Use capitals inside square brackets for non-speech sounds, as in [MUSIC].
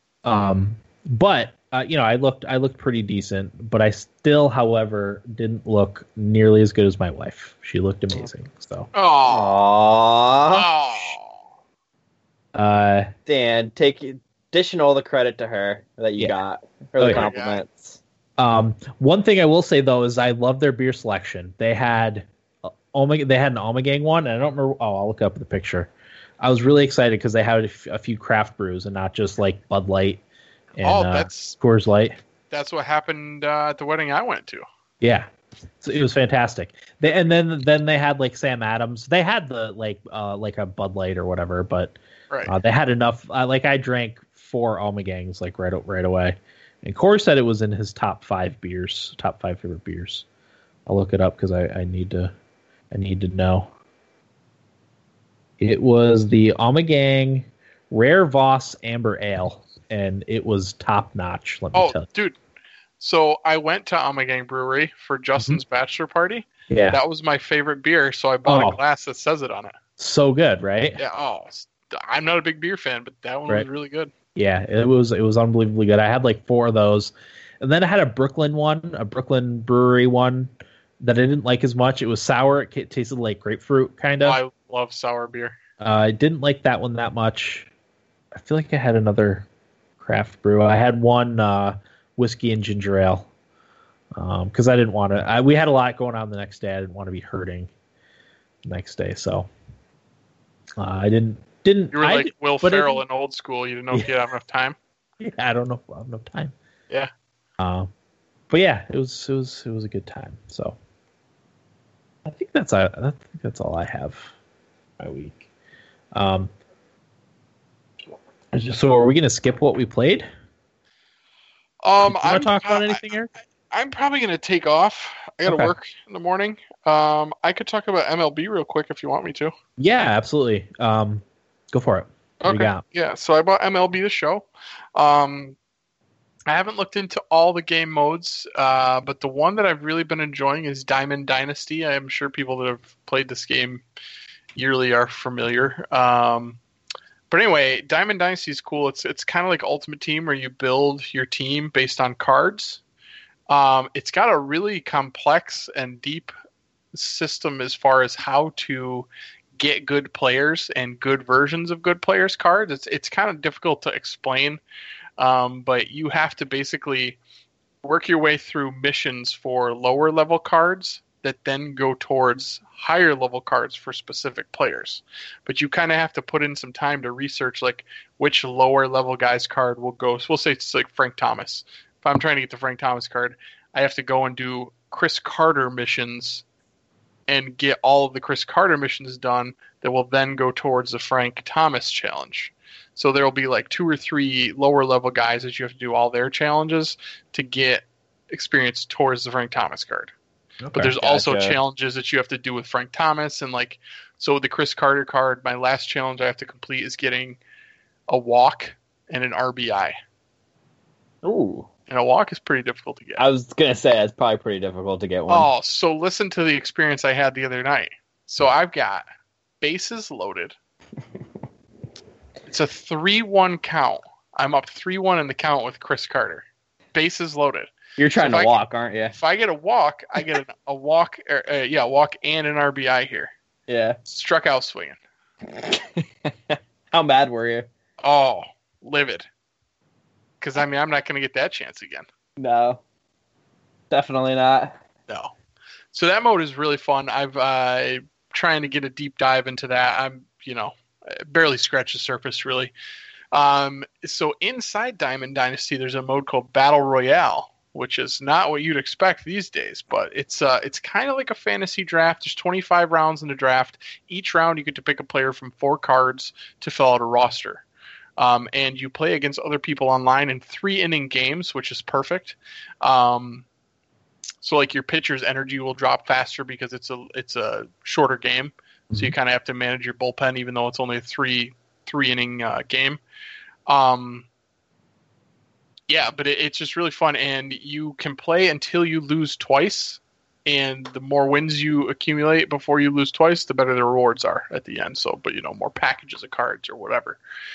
Um, but uh, you know, I looked I looked pretty decent, but I still, however, didn't look nearly as good as my wife. She looked amazing. So, Oh, Aww. oh. uh, Dan, take dishing all the credit to her that you Yeah. got for Oh, the yeah. compliments. um, one thing I will say though is I love their beer selection. They had uh, Omega, they had an Omegang one, and I don't remember. Oh, I'll look up the picture. I was really excited because they had a, f- a few craft brews and not just like Bud Light and oh, uh, that's Coors Light. that's what happened uh, at the wedding I went to. Yeah. So it was fantastic. They, and then then they had like Sam Adams. They had the like uh like a Bud Light or whatever, but Right. uh, they had enough. Uh, like I drank four Omegangs like right right away. And Corey said it was in his top five beers, top five favorite beers. I'll look it up because I, I need to I need to know. It was the Omegang Rare Vos Amber Ale, and it was top notch. Let me oh, tell you. dude. So I went to Omegang Brewery for Justin's mm-hmm. bachelor party. Yeah, That was my favorite beer, so I bought Oh. a glass that says it on it. so good, right? Yeah. Oh, I'm not a big beer fan, but that one Right. was really good. Yeah, it was it was unbelievably good. I had like four of those, and then I had a Brooklyn one, a Brooklyn brewery one that I didn't like as much. It was sour. It tasted like grapefruit, kind of. I love sour beer. Uh, I didn't like that one that much. I feel like I had another craft brew. I had one uh, whiskey and ginger ale. because I didn't want to. We had a lot going on the next day. I didn't want to be hurting the next day, so uh, I didn't. Didn't You were I like did- Will Ferrell in old school. You didn't know if you had enough time. [LAUGHS] Yeah, I don't know. if I have enough time. Yeah. Um, but yeah, it was it was it was a good time. So I think that's I, I think that's all I have my week. Um, so are we gonna skip what we played? Um, you I'm want to talk about anything, Eric? I'm probably gonna take off. I gotta Okay. work in the morning. Um, I could talk about MLB real quick if you want me to. Yeah, absolutely. Um, go for it. What do you got? Yeah, so I bought MLB the show. Um, I haven't looked into all the game modes, uh, but the one that I've really been enjoying is Diamond Dynasty. I'm sure people that have played this game yearly are familiar. Um, but anyway, Diamond Dynasty is cool. It's it's kind of like Ultimate Team where you build your team based on cards. Um, it's got a really complex and deep system as far as how to get good players and good versions of good players cards. It's it's kind of difficult to explain, um, but you have to basically work your way through missions for lower level cards that then go towards higher level cards for specific players. But you kind of have to put in some time to research like which lower level guy's card will go. So we'll say it's like Frank Thomas. If I'm trying to get the Frank Thomas card, I have to go and do Chris Carter missions and get all of the Chris Carter missions done that will then go towards the Frank Thomas challenge. So there will be like two or three lower level guys that you have to do all their challenges to get experience towards the Frank Thomas card. But there's also challenges that you have to do with Frank Thomas and like so the Chris Carter card, my last challenge I have to complete is getting a walk and an RBI. Ooh, And a walk is pretty difficult to get. I was gonna say it's probably pretty difficult to get one. Oh, so listen to the experience I had the other night. So I've got bases loaded. It's a 3 1 count. I'm up 3 1 in the count with Chris Carter. Bases loaded. You're trying so to I- walk, aren't you? If I get a walk, I get an, a walk, er, uh, yeah, walk and an RBI here. Yeah. Struck out swinging. [LAUGHS] How bad were you? Oh, livid. Because, I mean, I'm not going to get that chance again. No, definitely not. No. So that mode is really fun. I've uh, trying to get a deep dive into that. I'm, you know, barely scratch the surface really. Um, so inside Diamond Dynasty, there's a mode called Battle Royale, which is not what you'd expect these days, but it's uh, it's kind of like a fantasy draft. There's 25 rounds in the draft. Each round, you get to pick a player from four cards to fill out a roster. Um, and you play against other people online in three inning games, which is perfect. Um, so like your pitcher's energy will drop faster because it's a it's a shorter game. So you kind of have to manage your bullpen, even though it's only a three three inning uh, game. Um, yeah, but it, it's just really fun, and you can play until you lose twice. And the more wins you accumulate before you lose twice, the better the rewards are at the end. So, but you know, more packages of cards or whatever.